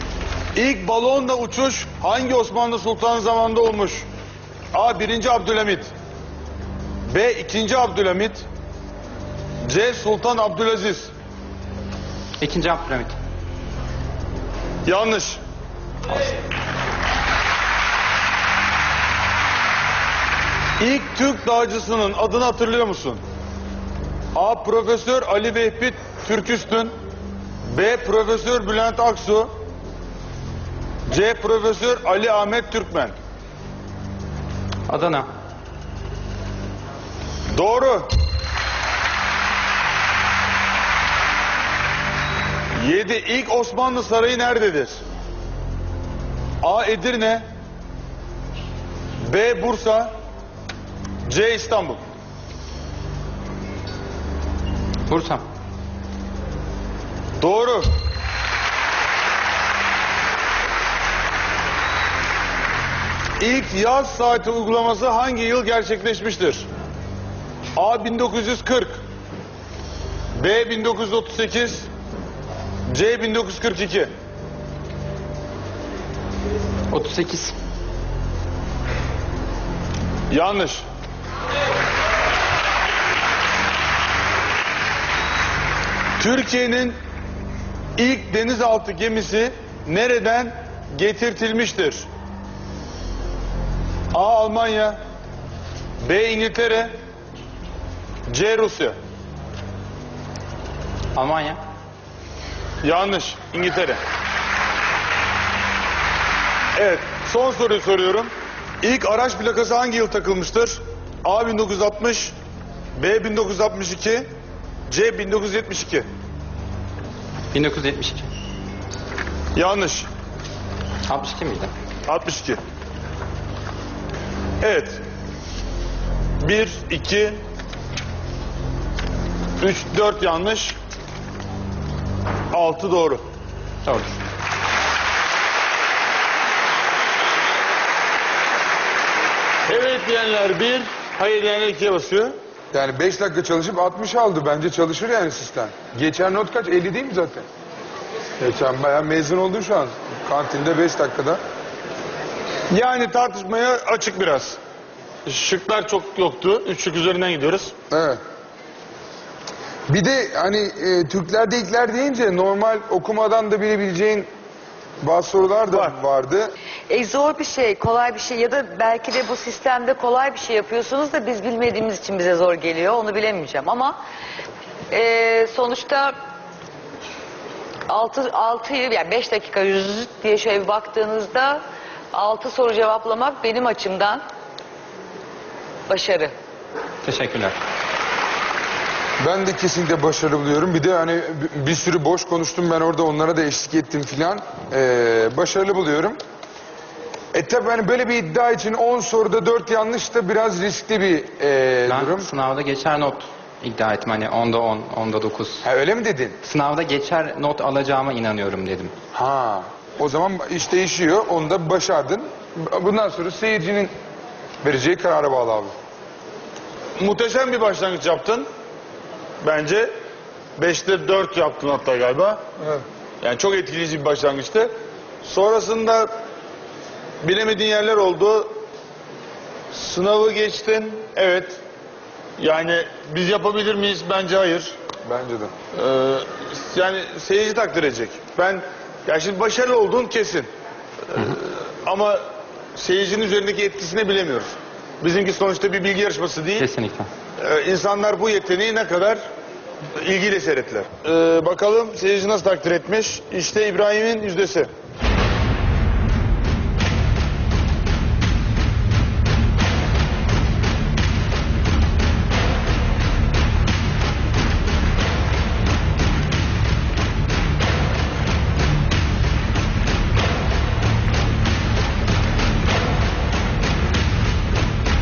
İlk balonla uçuş hangi Osmanlı Sultanı zamanında olmuş? A. 1. Abdülhamit B. 2. Abdülhamit C. Sultan Abdülaziz İkinci Abdülhamit. Yanlış. İlk Türk dağcısının adını hatırlıyor musun? A. Profesör Ali Vehbi Türküstün B. Profesör Bülent Aksu C. Profesör Ali Ahmet Türkmen. Adana. Doğru. 7. İlk Osmanlı Sarayı nerededir? A. Edirne B. Bursa C. İstanbul Bursa. Doğru. İlk yaz saati uygulaması hangi yıl gerçekleşmiştir? A 1940 B 1938 C 1942 38. Yanlış. Türkiye'nin ilk denizaltı gemisi nereden getirtilmiştir? A. Almanya B. İngiltere C. Rusya Almanya. Yanlış. İngiltere. Evet. Son soruyu soruyorum. İlk araç plakası hangi yıl takılmıştır? A 1960 B 1962 C 1972 1972. Yanlış. 62 miydi? 62. Evet. 1, 2, 3, 4 yanlış. 6 doğru. Doğru. Evet diyenler 1, hayır diyenler 2'ye basıyor. Yani 5 dakika çalışıp 60 aldı. Bence çalışır yani sistem. Geçen not kaç? 50 değil mi zaten? Geçen bayağı mezun oldu şu an. Kantinde 5 dakikada. Yani tartışmaya açık biraz. Şıklar çok yoktu. Üç şık üzerinden gidiyoruz. Evet. Bir de hani e, Türklerde ilkler deyince normal okumadan da bilebileceğin bazı sorular da Var. vardı. E zor bir şey, kolay bir şey ya da belki de bu sistemde kolay bir şey yapıyorsunuz da biz bilmediğimiz için bize zor geliyor. Onu bilemeyeceğim ama e, sonuçta 6 6 yani 5 dakika yüz diye şöyle bir baktığınızda 6 soru cevaplamak benim açımdan başarı. Teşekkürler. Ben de kesinlikle başarılı buluyorum. Bir de hani bir- bir sürü boş konuştum ben orada onlara da eşlik ettim filan. Ee, başarılı buluyorum. E tabi hani böyle bir iddia için 10 soruda 4 yanlış da biraz riskli bir e, Ben durum. sınavda geçer not iddia ettim. Hani 10'da 10, 10'da 9. Ha, öyle mi dedin? Sınavda geçer not alacağıma inanıyorum dedim. Ha. O zaman iş değişiyor. Onu da başardın. Bundan sonra seyircinin vereceği karara bağlı abi. Muhteşem bir başlangıç yaptın. Bence 5'te 4 yaptın hatta galiba. Evet. Yani çok etkileyici bir başlangıçtı. Sonrasında bilemediğin yerler oldu. Sınavı geçtin. Evet. Yani biz yapabilir miyiz? Bence hayır. Bence de. Ee, yani seyirci takdir edecek. Ben ya şimdi başarılı olduğun kesin. Ee, ama seyircinin üzerindeki etkisini bilemiyoruz. Bizimki sonuçta bir bilgi yarışması değil. Kesinlikle. Ee, insanlar bu yeteneği ne kadar ilgiyle seyrettiler. Ee, bakalım seyirci nasıl takdir etmiş? İşte İbrahim'in yüzdesi.